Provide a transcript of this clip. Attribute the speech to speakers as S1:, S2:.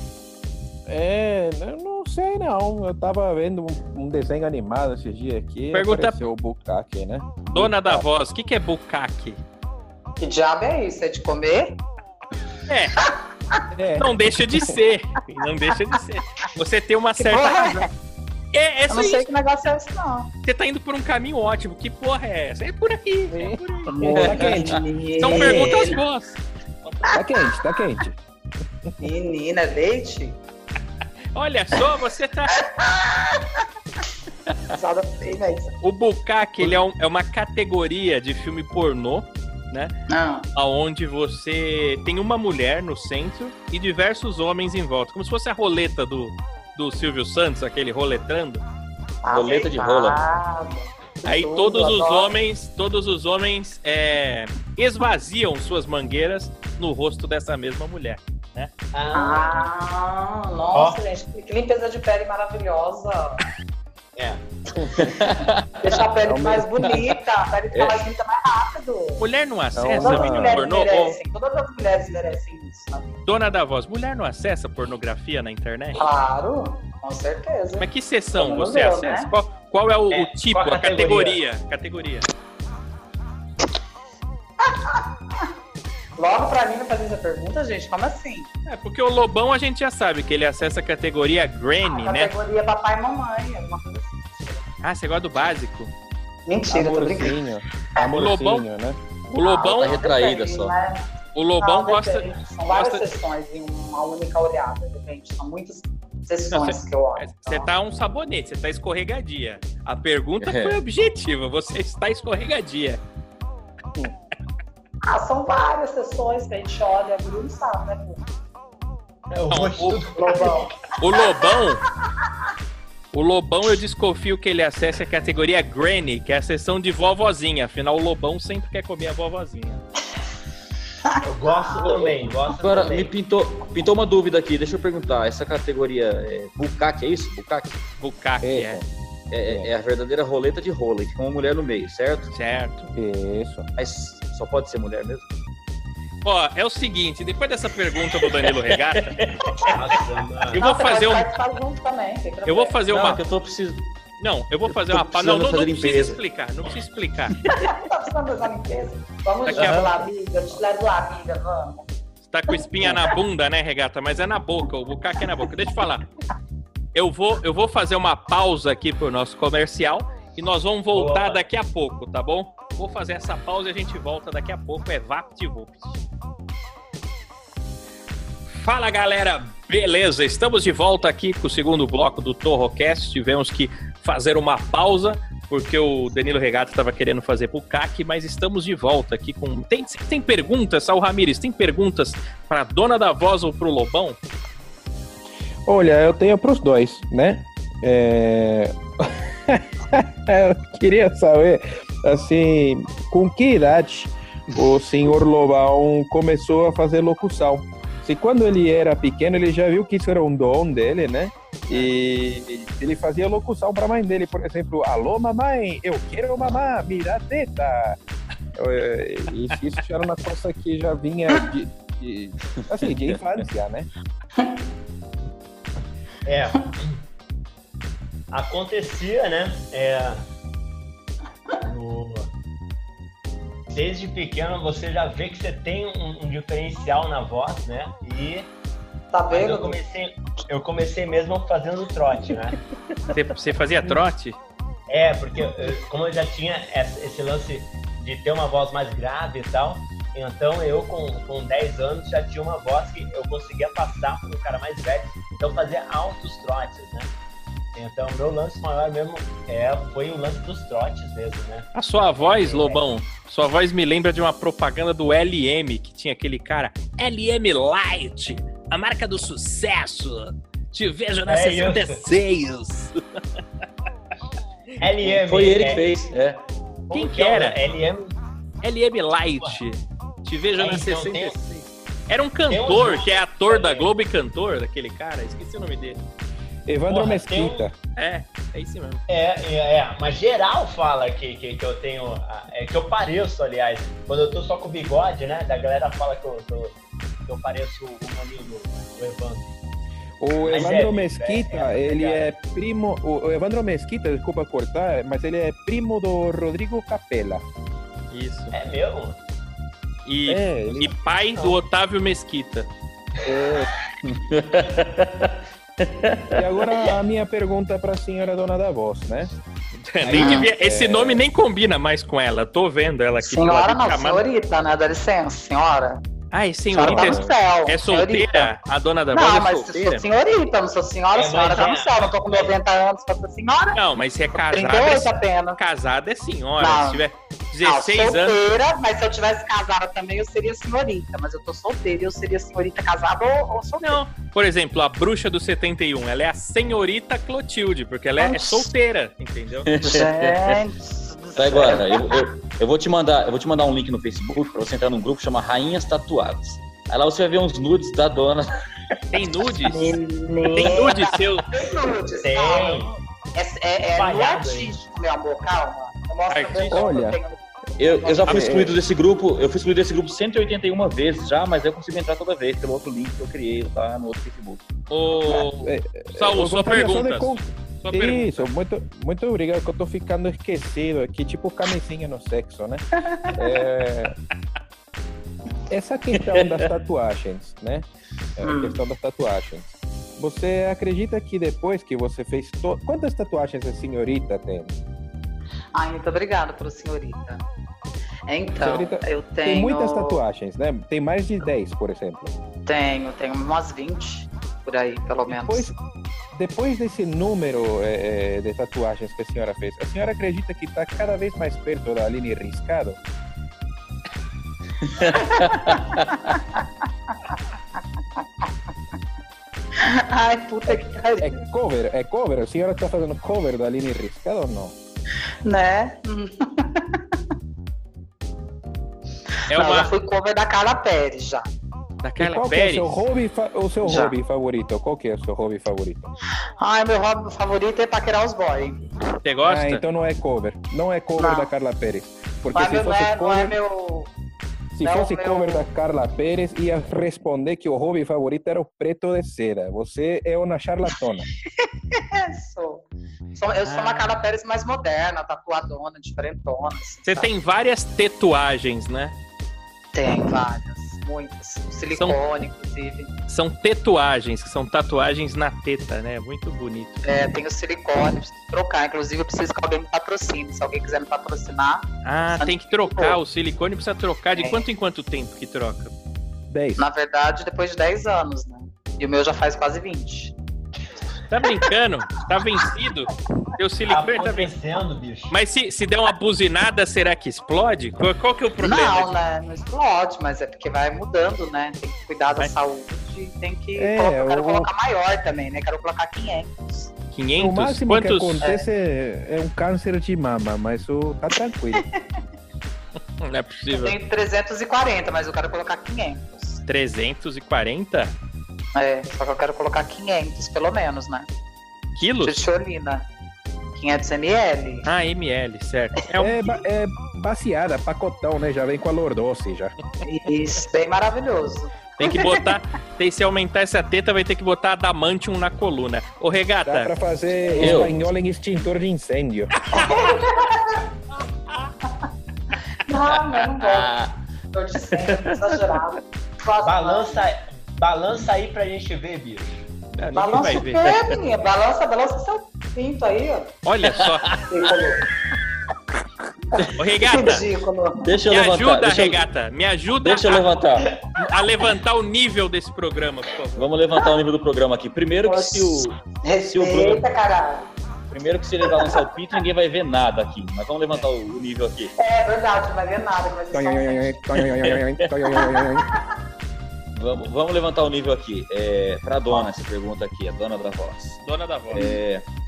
S1: É, eu não sei não. Eu tava vendo um, um desenho animado esses dias aqui.
S2: Pergunta-
S1: Apareceu o bucaque, né?
S2: Dona da voz, o que, que é bucaque?
S3: Que diabo é isso? É de comer?
S2: É,
S1: É.
S2: não deixa de ser. Não deixa de ser. Você tem uma certa.
S3: Porra,
S2: É, é
S3: eu
S2: só
S3: não
S2: isso.
S3: sei que negócio é esse, não.
S2: Você tá indo por um caminho ótimo. Que porra é essa? É por aí. É por aí.
S1: Tá quente,
S2: São
S3: Menina,
S2: perguntas boas.
S1: tá quente, tá quente.
S3: Menina, leite?
S2: Olha só, você tá.
S3: Casada feia, isso.
S2: O Bukkake, ele é, um- é uma categoria de filme pornô,
S3: Não.
S2: aonde você tem uma mulher no centro e diversos homens em volta. Como se fosse a roleta do, do Silvio Santos, aquele roletando.
S3: Ah,
S4: Roleta de rola.
S3: Aceitado.
S2: Aí
S3: Tudo,
S2: todos os
S3: adoro.
S2: homens, todos os homens é, esvaziam suas mangueiras no rosto dessa mesma mulher.
S5: Ah,
S3: Ah, nossa, gente, que limpeza de pele maravilhosa.
S5: é.
S3: Deixar a pele mais bonita, a pele fica mais bonita mais rápido.
S2: Mulher
S3: Então,
S2: não acessa
S1: uma-
S3: Todas as
S2: vídeo
S3: mulheres
S2: pornô? Ô,
S3: merecem, todas as mulheres merecem isso. né?
S2: dona da voz, mulher não acessa pornografia na internet?
S3: Claro, com certeza.
S2: Mas que sessão
S3: Pelo
S2: você
S3: menos Ah, eu,
S2: acessa?
S3: né?
S2: Qual, qual é o,
S5: É,
S2: o tipo,
S5: qual
S2: a
S5: a
S2: categoria? Categoria.
S5: categoria?
S3: Logo pra mim não fazer essa pergunta, gente, como assim?
S2: É, porque o Lobão a gente já sabe que ele acessa a categoria
S3: Ah, tá
S2: Granny, né?
S3: Categoria papai e mamãe, alguma coisa assim.
S2: Ah, você gosta do básico.
S3: Mentira, tô brincando.
S1: Amorzinho. Amorzinho, né?
S2: O Lobão,
S4: Ah, tá retraída
S3: Depende,
S4: só.
S3: né?
S2: o Lobão
S3: Ah,
S2: gosta.
S3: depende. São várias
S2: gosta-
S3: sessões em uma única olhada, depende. São muitas
S2: Não,
S3: sessões
S2: cê-
S3: que eu olho.
S2: Você
S3: então.
S2: tá um sabonete, você tá escorregadia. A pergunta
S4: É.
S2: foi objetiva, você está escorregadia.
S3: Ah, são várias sessões que a gente olha, Bruno sabe, né? Bruno?
S5: É o rosto do
S3: Lobão.
S2: O Lobão. O Lobão, eu desconfio que ele acesse a categoria Granny, que é a sessão de vovozinha. Afinal, o Lobão sempre quer comer a vovozinha.
S5: Eu gosto também, gosto
S4: Agora, me
S5: também.
S4: pintou, pintou uma dúvida aqui, deixa eu perguntar. Essa categoria é bucaque, é isso? Bucaque?
S2: Bucaque, é.
S1: É.
S4: É, é- é a verdadeira roleta de rolê, com uma mulher no meio, certo?
S2: Certo.
S1: Isso.
S4: Mas só pode ser mulher mesmo?
S2: Ó, é o seguinte, depois dessa pergunta do Danilo Regata,
S5: Nossa, mano.
S2: eu vou
S3: Ah, você
S2: fazer
S3: pode
S2: um.
S3: participar junto também, tem
S2: Eu vou
S3: problema.
S2: fazer
S4: não,
S2: uma.
S4: é que eu tô precisando.
S2: Não, eu vou fazer
S4: tô
S2: uma. pa- Não, não, não
S4: precisando fazer
S2: precisa
S4: limpeza.
S2: explicar, não precisa explicar.
S3: Tá precisando dessa limpeza? Vamos
S2: Daqui
S3: junto
S2: a-
S3: lá, amiga. Eu te levo lá, amiga. Vamos.
S2: Você tá com espinha na bunda, né, regata? Mas é na boca, o bucaque é na boca. Deixa eu falar. Eu vou, eu vou fazer uma pausa aqui pro nosso comercial e nós vamos voltar
S5: Opa.
S2: daqui a pouco, tá bom? Vou fazer essa pausa e a gente volta daqui a pouco. É VaptVupt. Fala galera, beleza? Estamos de volta aqui com o segundo bloco do Torrocast. Tivemos que fazer uma pausa porque o Danilo Regata estava querendo fazer pro CAC, mas estamos de volta aqui com. Tem, tem perguntas, Sal Ramires? Tem perguntas para dona da voz ou pro Lobão?
S1: Olha, eu tenho para os dois, né? É... eu queria saber, assim, com que idade o senhor Lobão começou a fazer locução? Se quando ele era pequeno ele já viu que isso era um dom dele, né? E ele fazia locução para a mãe dele, por exemplo, alô mamãe, eu quero mamar, mira a teta. Eh, Isso isso já era uma coisa que já vinha de, de- assim, de infância, né?
S5: É. Acontecia, né? É. no- Desde pequeno você já vê que você tem um, um diferencial na voz, né? E
S3: Tá
S5: mas eu
S3: vendo?
S5: comecei, eu comecei mesmo fazendo trote, né?
S2: Você, você fazia trote?
S5: É, porque eh, como eu já tinha essa- esse lance de ter uma voz mais grave e tal, então eu com, com 10 anos já tinha uma voz que eu conseguia passar para um cara mais velho, então fazia altos trotes, né? Então meu lance maior mesmo é, foi o lance dos trotes mesmo, né?
S2: A sua voz, Lobão, sua voz me lembra de uma propaganda do LM, que tinha aquele cara, LM Light, a marca do sucesso. Te vejo na
S5: É
S2: 66.
S5: LM.
S4: Foi ele que
S5: é-
S4: fez, é.
S5: como
S2: Quem que
S5: é o
S2: era?
S5: nome? LM.
S2: LM Light. Te vejo na
S5: É, então, tem-
S2: 66. Era um cantor
S5: tem um-
S2: que é ator da Globo e cantor, daquele cara. Esqueci o nome dele.
S1: Evandro
S5: Porra, tem um-
S1: Mesquita.
S2: É, é isso mesmo.
S5: É, é, é, mas geral fala que, que, que eu tenho. a- É que eu pareço, aliás. Quando eu tô só com o bigode, né? Da galera fala que eu, que eu, que eu pareço o maninho do, do Evandro.
S1: O
S5: Mas
S1: Evandro
S5: é,
S1: Mesquita,
S5: é, é, é
S1: ele é primo. O o Evandro Mesquita, desculpa cortar, mas ele é primo do Rodrigo Capella.
S2: Isso.
S5: É mesmo?
S2: E,
S1: É, ele
S2: e pai do Otávio Mesquita.
S1: é. E agora a minha pergunta para a senhora dona da voz, né?
S2: É, Nem devia-
S1: é.
S2: Esse nome nem combina mais com ela. Tô vendo ela aqui.
S3: Senhora
S2: Ela me
S3: não,
S2: chamando.
S3: senhorita, né? Dá licença, senhora.
S2: Ai,
S3: Senhora tá
S2: senhorita.
S3: no céu.
S2: É solteira? A dona da voz
S3: Não,
S2: é
S3: mas assim,
S2: solteira?
S3: sou senhorita, não sou senhora,
S5: É, mas
S3: senhora tá
S5: é-
S3: no céu, não tô com 90 anos pra ser senhora,
S2: Não, mas se é casada,
S3: 38
S2: é...
S3: apenas. Ah,
S2: casada é senhora.
S3: Não.
S2: Se tiver
S3: Não,
S2: 16 anos.
S3: solteira, mas se eu tivesse casada também, eu seria senhorita, mas eu tô solteira e eu seria senhorita casada ou, ou solteira.
S2: Não, por exemplo, a bruxa do 71, ela é a senhorita Clotilde, porque ela é, é solteira, entendeu?
S3: Gente do
S4: Tá,
S3: céu.
S4: agora, eu, eu, eu vou te mandar, eu vou te mandar um link no Facebook pra você entrar num grupo que chama Rainhas Tatuadas. Aí lá você vai ver uns nudes da dona.
S2: Tem nudes?
S3: Menina.
S2: Tem nudes seu?
S3: Tem nudes,
S5: Tem.
S3: calma. É, é, é no
S5: Espalhado aí.
S3: artístico, meu amor, calma. Eu mostro
S2: Artístico.
S3: meu dom,
S1: Olha.
S3: eu tenho-
S4: Eu, eu já fui
S2: Ah,
S4: excluído desse grupo, eu fui excluído desse grupo 181 vezes já, mas eu consigo entrar toda vez pelo outro link que eu criei lá no outro Facebook.
S2: Ô,
S1: É,
S2: Saul,
S1: Eu
S2: sua
S1: gostaria só de
S2: pergunta.
S1: con-
S2: Sua pergunta.
S1: Isso, muito, muito obrigado, que eu tô ficando esquecido aqui, tipo camisinha no sexo, né? É, Essa questão das tatuagens, né? É, A
S3: Hum.
S1: questão das tatuagens. Você acredita que depois que você fez... To... Quantas tatuagens a senhorita tem?
S3: Ai, muito obrigada pelo senhorita. Então,
S1: Senhorita,
S3: eu tenho.
S1: Tem muitas tatuagens, né? Tem mais de 10, por exemplo.
S3: Tenho, tenho umas 20 por aí, pelo menos.
S1: Depois, depois desse número é, é, de tatuagens que a senhora fez, a senhora acredita que está cada vez mais perto da Aline Riscado?
S3: Ai, puta que
S1: É
S3: pariu.
S1: cover, é cover. A senhora está fazendo cover da Aline Riscado ou não?
S3: Né?
S2: É
S3: Não, já
S2: uma.
S3: fui cover da Carla Pérez já.
S2: Da
S1: E
S2: Carla
S1: qual que é o
S2: Pérez.
S1: seu hobby, fa- o seu
S3: Já.
S1: hobby favorito? Qual que é o seu hobby favorito?
S3: Ai, meu hobby favorito é paquerar os boys.
S2: Você gosta?
S1: Ah, então não é cover. Não é cover
S3: Não.
S1: da Carla Pérez. Porque
S3: Mas
S1: se
S3: meu, não,
S1: fosse,
S3: é, não é
S1: cover,
S3: meu.
S1: se
S3: não é o
S1: fosse
S3: meu-
S1: cover da Carla Pérez, ia responder que o hobby favorito era o preto de seda. Você é uma charlatona.
S3: É, Sou. Sou- eu sou
S2: Ah.
S3: uma Carla Pérez mais moderna, tatuadona, diferentona. assim,
S2: Você
S3: sabe?
S2: tem várias tatuagens, né?
S3: Tem várias, muitas. Silicone, inclusive.
S2: São tatuagens, que são tatuagens na teta, né? Muito bonito.
S3: É, tenho silicone, preciso trocar. Inclusive, eu preciso que alguém me patrocine. Se alguém quiser me patrocinar,
S2: Ah,
S3: Sabe
S2: tem que
S3: que
S2: trocar.
S3: ficou.
S2: O silicone precisa trocar de
S3: É.
S2: quanto em quanto tempo que troca?
S1: 10.
S3: na verdade, depois de 10 anos, né? E o meu já faz quase 20.
S2: Tá brincando? tá vencido? Teu
S5: Tá
S2: silicone tá vencido.
S5: acontecendo, bicho.
S2: Mas se, se der uma buzinada, será que explode? Qual, qual que é o problema?
S3: Não, né? Não explode, mas é porque vai mudando, né? Tem que cuidar da saúde, tem que.
S1: É,
S3: colocar- eu quero
S1: o-
S3: colocar maior também, né? Quero colocar 500.
S1: O
S2: 500?
S1: máximo
S2: Quantos?
S1: que acontece é. é um câncer de mama, mas o... tá tranquilo.
S2: Não é
S3: Eu
S2: possível.
S3: tenho 340, mas eu quero colocar 500.
S2: 340
S3: É, só que eu quero colocar 500, pelo menos, né?
S2: quilos?
S3: Titiolina. 500 ml.
S2: Ah, ml, certo. É um-
S1: É, ba- é baseada, pacotão, né? Já vem com a lordose já.
S3: Isso, bem maravilhoso.
S2: tem que botar. Tem, se aumentar essa teta, vai ter que botar adamantium na coluna. Ô,
S1: Dá
S2: regata,
S1: pra fazer
S4: É. Eu.
S1: espanhol em extintor de incêndio.
S3: Não, não, não gosto.
S2: Ah.
S3: Tô dizendo, exagerado. Quase
S5: Balança, balança aí pra gente ver, bicho.
S1: né?
S2: a gente
S3: Balança
S2: vai
S3: o
S2: ver.
S3: pé, menina. Balança, balança seu pinto aí, ó.
S2: Olha só.
S3: Ridículo.
S2: Ô, regata,
S3: Ridículo.
S4: Deixa eu
S2: me
S4: levantar.
S2: ajuda,
S4: deixa, eu-
S2: regata. Me ajuda
S4: deixa eu
S2: a-
S4: levantar.
S2: a levantar o nível desse programa, por favor.
S4: Vamos levantar o nível do programa aqui. Primeiro que se o, Se o Bruno-
S3: Respeita, caralho.
S4: primeiro que se ele balançar o pinto, ninguém vai ver nada aqui. Mas vamos levantar o, o nível aqui.
S3: É verdade, não vai ver nada. Mas
S4: Vamos, vamos levantar o nível aqui. É, pra dona essa pergunta aqui, a dona da voz.
S2: Dona da voz.
S4: É,